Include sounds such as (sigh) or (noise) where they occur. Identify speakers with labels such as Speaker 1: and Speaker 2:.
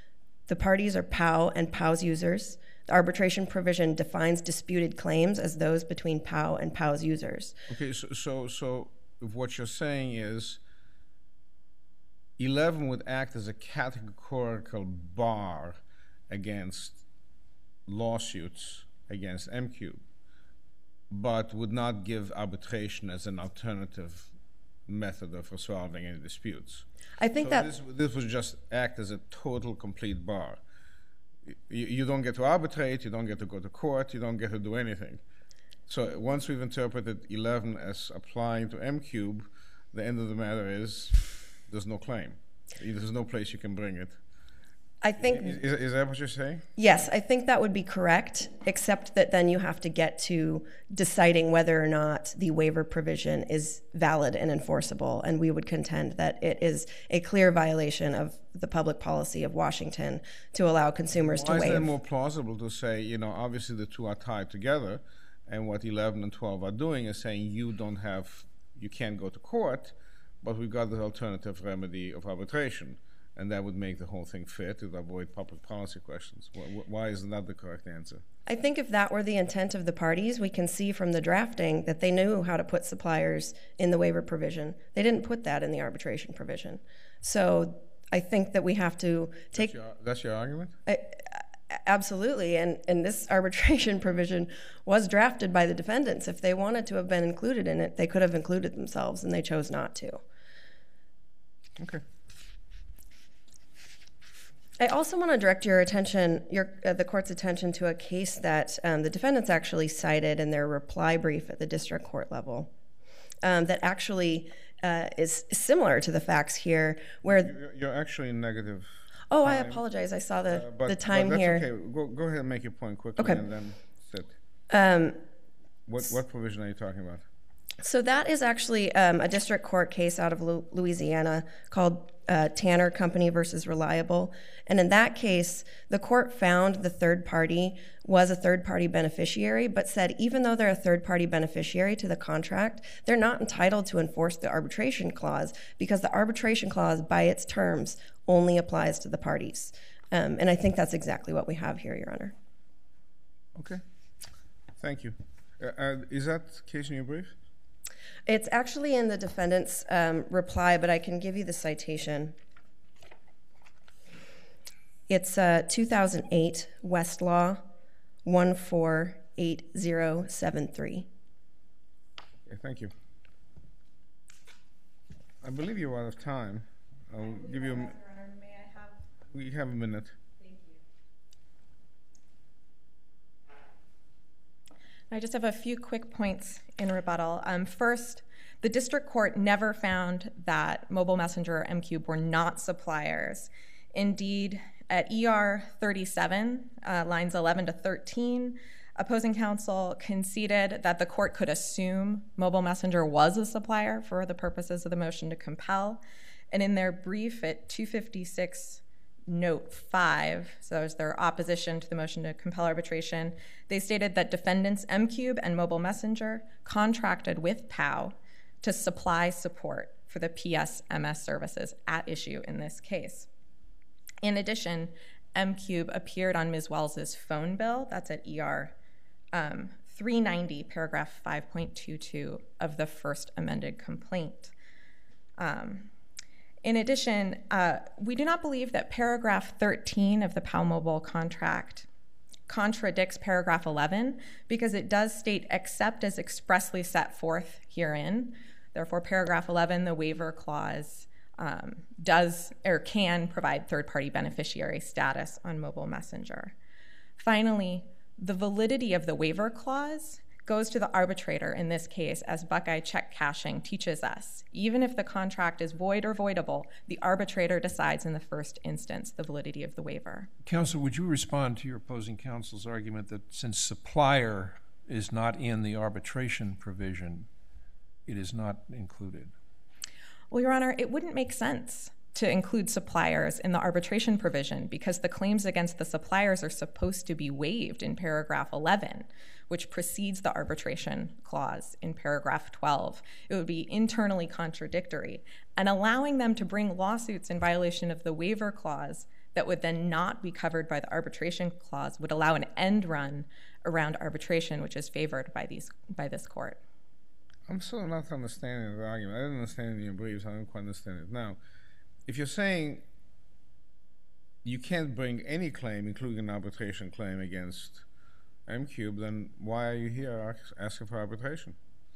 Speaker 1: The parties are POW and POW's users. The arbitration provision defines disputed claims as those between POW and POW's users.
Speaker 2: Okay, so, so, so what you're saying is 11 would act as a categorical bar against lawsuits against MQ, but would not give arbitration as an alternative method of resolving any disputes.
Speaker 1: I think
Speaker 2: So
Speaker 1: that
Speaker 2: this, this would just act as a total, complete bar. You, you don't get to arbitrate, you don't get to go to court, you don't get to do anything. So once we've interpreted 11 as applying to M-Qube, the end of the matter is there's no claim. There's no place you can bring it.
Speaker 1: I think
Speaker 2: Is, is that what you're saying?
Speaker 1: Yes, I think that would be correct, except that then you have to get to deciding whether or not the waiver provision is valid and enforceable. And we would contend that it is a clear violation of the public policy of Washington to allow consumers
Speaker 2: Why
Speaker 1: to
Speaker 2: is it more plausible to say, you know, obviously the two are tied together, and what 11 and 12 are doing is saying you don't have, you can't go to court, but we've got the alternative remedy of arbitration, and that would make the whole thing fit to avoid public policy questions. Wh- wh- Why isn't that the correct answer?
Speaker 1: I think if that were the intent of the parties, we can see from the drafting that they knew how to put suppliers in the waiver provision. They didn't put that in the arbitration provision. So I think that we have to take
Speaker 2: Your- That's your argument?
Speaker 1: I- Absolutely, and, and this (laughs) arbitration provision was drafted by the defendants. If they wanted to have been included in it, they could have included themselves, and they chose not to.
Speaker 2: Okay.
Speaker 1: I also want to direct your attention, your, uh, the court's attention, to a case that um, the defendants actually cited in their reply brief at the district court level, um, that actually uh, is similar to the facts here, where
Speaker 2: You're- You're actually negative.
Speaker 1: oh, I apologize, I saw the
Speaker 2: uh, but-
Speaker 1: the
Speaker 2: but
Speaker 1: time
Speaker 2: that's
Speaker 1: here.
Speaker 2: okay. Go, go ahead and make your point quickly,
Speaker 1: Okay.
Speaker 2: and then sit.
Speaker 1: Um,
Speaker 2: What, what provision are you talking about?
Speaker 1: So that is actually um, a district court case out of Louisiana called uh, Tanner Company versus Reliable. And in that case, the court found the third party was a third party beneficiary, but said even though they're a third party beneficiary to the contract, they're not entitled to enforce the arbitration clause because the arbitration clause, by its terms, only applies to the parties. Um, and I think that's exactly what we have here, Your Honor.
Speaker 2: Okay. Thank you. Uh, uh, is that case in your brief?
Speaker 1: It's actually in the defendant's um, reply, but I can give you the citation. It's uh, 2008 Westlaw 148073.
Speaker 2: Okay, thank you. I believe you're out of time. I'll give you. A, m- we have a minute.
Speaker 3: I just have a few quick points in rebuttal. Um, first, the district court never found that Mobile Messenger or M-Qube were not suppliers. Indeed, at ER 37, uh, lines 11 to 13, opposing counsel conceded that the court could assume Mobile Messenger was a supplier for the purposes of the motion to compel. And in their brief at 256 note 5, so as their opposition to the motion to compel arbitration, they stated that defendants M-Qube and Mobile Messenger contracted with POW to supply support for the PSMS services at issue in this case. In addition, M-Qube appeared on Ms. Wells's phone bill, that's at ER um, 390, paragraph 5.22 of the first amended complaint. Um, in addition, uh, we do not believe that paragraph 13 of the POW Mobile contract contradicts paragraph 11 because it does state except as expressly set forth herein. Therefore, paragraph 11, the waiver clause, um, does or can provide third party beneficiary status on mobile messenger. Finally, the validity of the waiver clause goes to the arbitrator in this case, as Buckeye check cashing teaches us. Even if the contract is void or voidable, the arbitrator decides in the first instance the validity of the waiver.
Speaker 4: Counsel, would you respond to your opposing counsel's argument that since supplier is not in the arbitration provision, it is not included?
Speaker 3: Well, Your Honor, it wouldn't make sense to include suppliers in the arbitration provision because the claims against the suppliers are supposed to be waived in paragraph 11, which precedes the arbitration clause in paragraph 12. It would be internally contradictory. And allowing them to bring lawsuits in violation of the waiver clause that would then not be covered by the arbitration clause would allow an end run around arbitration, which is favored by, these, by this court.
Speaker 2: I'm still not understanding the argument. I didn't understand it in your briefs. I don't quite understand it now. If you're saying you can't bring any claim, including an arbitration claim against M-Qube, then why are you here asking for arbitration?